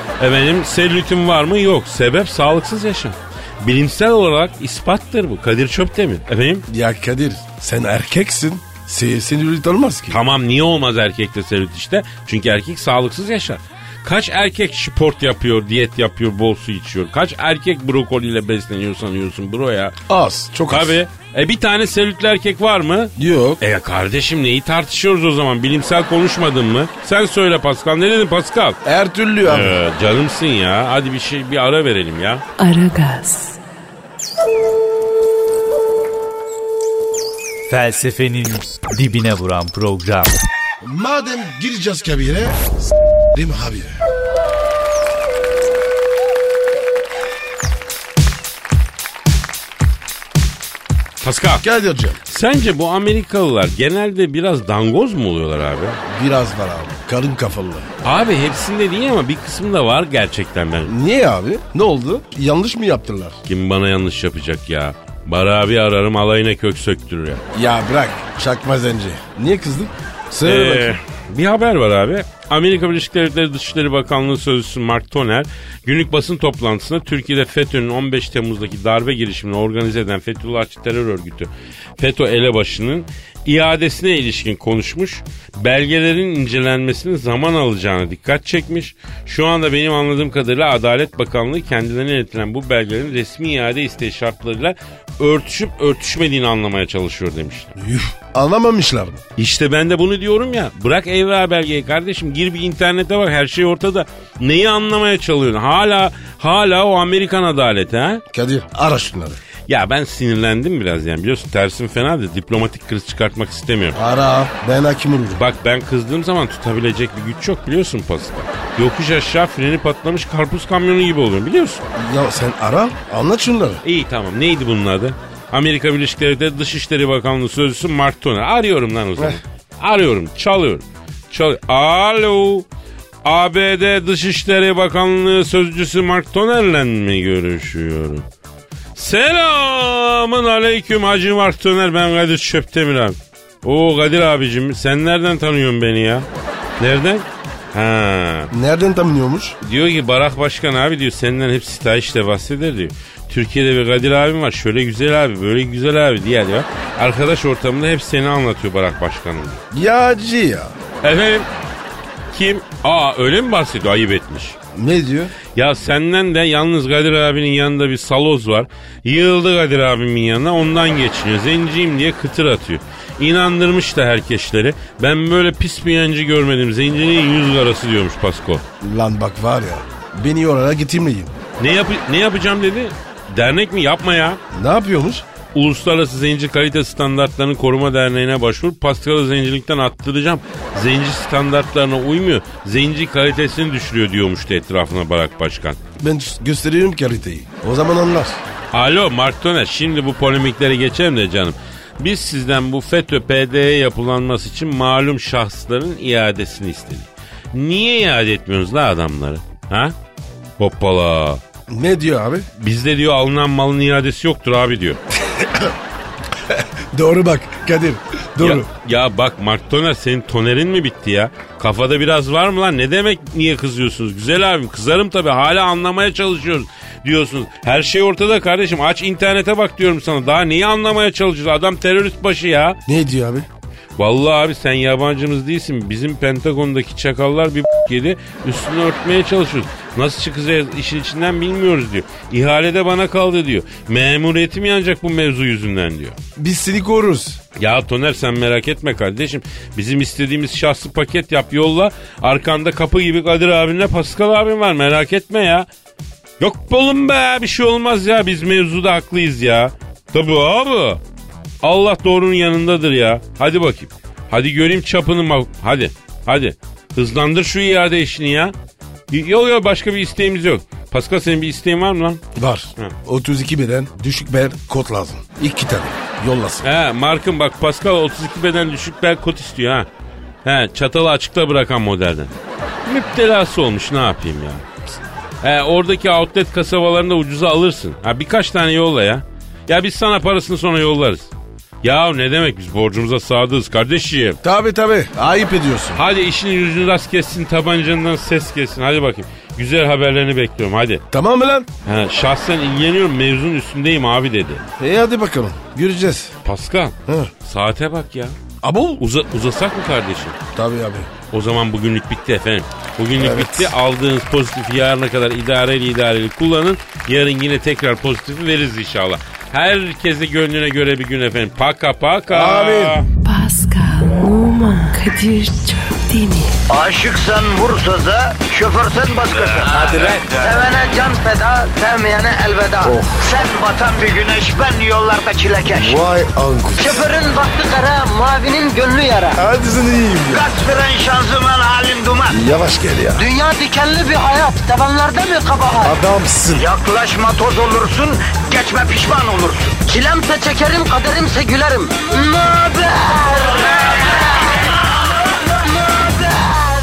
Efendim selülitim var mı? Yok. Sebep sağlıksız yaşam. Bilimsel olarak ispattır bu. Kadir Çöptemir. Efendim? Ya Kadir sen erkeksin. Se sinirlik olmaz ki. Tamam niye olmaz erkekte selülit işte? Çünkü erkek sağlıksız yaşar. Kaç erkek sport yapıyor, diyet yapıyor, bol su içiyor? Kaç erkek brokoliyle besleniyor sanıyorsun bro ya? Az çok az. Tabii. E bir tane selülitli erkek var mı? Yok. E kardeşim neyi tartışıyoruz o zaman? Bilimsel konuşmadın mı? Sen söyle Pascal. Ne dedin Pascal? Her türlü abi. Ee, canımsın ya. Hadi bir şey bir ara verelim ya. Aragaz, Felsefenin dibine vuran program. Madem gireceğiz kabire s**rim abi. Pascal. Kadir hocam. Sence bu Amerikalılar genelde biraz dangoz mu oluyorlar abi? Biraz var abi. Karın kafalı. Abi hepsinde değil ama bir kısmında var gerçekten ben. Niye abi? Ne oldu? Yanlış mı yaptılar? Kim bana yanlış yapacak ya? Bar abi ararım alayına kök söktürür ya. Ya bırak. Çakma zenci. Niye kızdın? Söyle Ee, bakayım. bir haber var abi. Amerika Birleşik Devletleri Dışişleri Bakanlığı Sözcüsü Mark Toner günlük basın toplantısında Türkiye'de FETÖ'nün 15 Temmuz'daki darbe girişimini organize eden Fethullahçı terör örgütü FETÖ elebaşının iadesine ilişkin konuşmuş. Belgelerin incelenmesinin zaman alacağına dikkat çekmiş. Şu anda benim anladığım kadarıyla Adalet Bakanlığı kendilerine iletilen bu belgelerin resmi iade isteği şartlarıyla örtüşüp örtüşmediğini anlamaya çalışıyor demişler. Yuh, Anlamamışlar mı? İşte ben de bunu diyorum ya. Bırak evra belgeyi kardeşim. Gir bir internete bak her şey ortada. Neyi anlamaya çalışıyorsun? Hala hala o Amerikan adaleti ha? Kadir ara şunları. Ya ben sinirlendim biraz yani biliyorsun tersim fena da diplomatik kriz çıkartmak istemiyorum. Ara. Ben hakim olurum. Bak ben kızdığım zaman tutabilecek bir güç yok biliyorsun Pascal. Yokuş aşağı freni patlamış karpuz kamyonu gibi oluyorum biliyorsun. Ya sen ara. Anlat şunları. İyi tamam neydi bunun adı? Amerika Birleşik Devletleri Dışişleri Bakanlığı Sözcüsü Mark Toner. Arıyorum lan o zaman. Arıyorum, çalıyorum. Çal Alo. ABD Dışişleri Bakanlığı Sözcüsü Mark Toner'le mi görüşüyorum? Selamın aleyküm Hacı Mark Toner ben Kadir Çöptemir abi. Oo Kadir abicim sen nereden tanıyorsun beni ya? Nereden? Ha. Nereden tanıyormuş? Diyor ki Barak Başkan abi diyor senden hep stajiste bahseder diyor. Türkiye'de bir Kadir abim var şöyle güzel abi böyle güzel abi diye diyor. Arkadaş ortamında hep seni anlatıyor Barak Başkan'ın. diyor. Yağcı ya. Efendim kim? Aa öyle mi bahsediyor ayıp etmiş. Ne diyor? Ya senden de yalnız Kadir abinin yanında bir saloz var. Yığıldı Kadir abimin yanına ondan geçiniyor. Zenciyim diye kıtır atıyor. İnandırmış da herkesleri. Ben böyle pis bir yancı görmedim. Zencinin yüz karası diyormuş Pasko. Lan bak var ya. Beni oraya getirmeyin. Ne, yap- ne yapacağım dedi. Dernek mi? Yapma ya. Ne yapıyormuş? Uluslararası Zenci Kalite Standartlarını Koruma Derneği'ne başvur. Paskal'ı zencilikten attıracağım. Zenci standartlarına uymuyor. Zenci kalitesini düşürüyor diyormuştu etrafına Barak Başkan. Ben gösteriyorum kaliteyi. O zaman anlar. Alo Mark Toner şimdi bu polemiklere geçelim de canım. Biz sizden bu FETÖ PD'ye yapılanması için malum şahısların iadesini istedik. Niye iade etmiyorsunuz la adamları? Ha? Hoppala. Ne diyor abi? Bizde diyor alınan malın iadesi yoktur abi diyor. Doğru bak Kadir. Doğru. Ya, ya bak Mark Toner senin tonerin mi bitti ya? Kafada biraz var mı lan? Ne demek niye kızıyorsunuz? Güzel abim kızarım tabii hala anlamaya çalışıyoruz diyorsunuz. Her şey ortada kardeşim aç internete bak diyorum sana. Daha neyi anlamaya çalışıyoruz? Adam terörist başı ya. Ne diyor abi? Vallahi abi sen yabancımız değilsin. Bizim Pentagon'daki çakallar bir yedi. Üstünü örtmeye çalışıyoruz. Nasıl çıkacağız işin içinden bilmiyoruz diyor. İhalede bana kaldı diyor. Memuriyetim yanacak bu mevzu yüzünden diyor. Biz seni koruruz. Ya Toner sen merak etme kardeşim. Bizim istediğimiz şahsı paket yap yolla. Arkanda kapı gibi Kadir abinle Pascal abin var merak etme ya. Yok be oğlum be bir şey olmaz ya biz mevzuda haklıyız ya. Tabii abi. Allah doğrunun yanındadır ya. Hadi bakayım. Hadi göreyim çapını ma- hadi hadi. Hızlandır şu iade işini ya. Y- Yok yok başka bir isteğimiz yok. Pascal senin bir isteğin var mı lan? Var. Hı. 32 beden düşük bel kod lazım. İki tane. Yollasın. He Mark'ın bak Pascal 32 beden düşük bel kot istiyor ha. He çatalı açıkta bırakan modelden. Müptelası olmuş ne yapayım ya. Pst. He oradaki outlet kasabalarında ucuza alırsın. Ha birkaç tane yolla ya. Ya biz sana parasını sonra yollarız. Ya ne demek biz borcumuza sadığız kardeşim. Tabi tabi ayıp ediyorsun. Hadi işinin yüzünü rast kessin tabancandan ses kessin hadi bakayım. Güzel haberlerini bekliyorum hadi. Tamam mı lan? Ha, şahsen ilgileniyorum mevzunun üstündeyim abi dedi. E hadi bakalım göreceğiz. Pascal Hı. saate bak ya. Abo. Uza, uzasak mı kardeşim? Tabi abi. O zaman bugünlük bitti efendim. Bugünlük bitti. Aldığınız pozitifi yarına kadar idareli idareli kullanın. Yarın yine tekrar pozitifi veririz inşallah. Herkese gönlüne göre bir gün efendim. Paka paka. Amin. Pascal, Oman, Kadir çok değil mi? Aşıksan vursa da, şoförsen başkasın. Hadi Sevene can feda, sevmeyene elveda. Sen batan bir güneş, ben yollarda çilekeş. Vay anku. Şoförün baktı kara, mavinin gönlü yara. Hadi sen iyiyim ya. Kasperen şanzıman halin duman. Yavaş gel ya. Dünya dikenli bir hayat, sevenlerde mi kabahar? Adamsın. Yaklaşma toz olursun, geçme pişman olursun. Çilemse çekerim, kaderimse gülerim. Möber!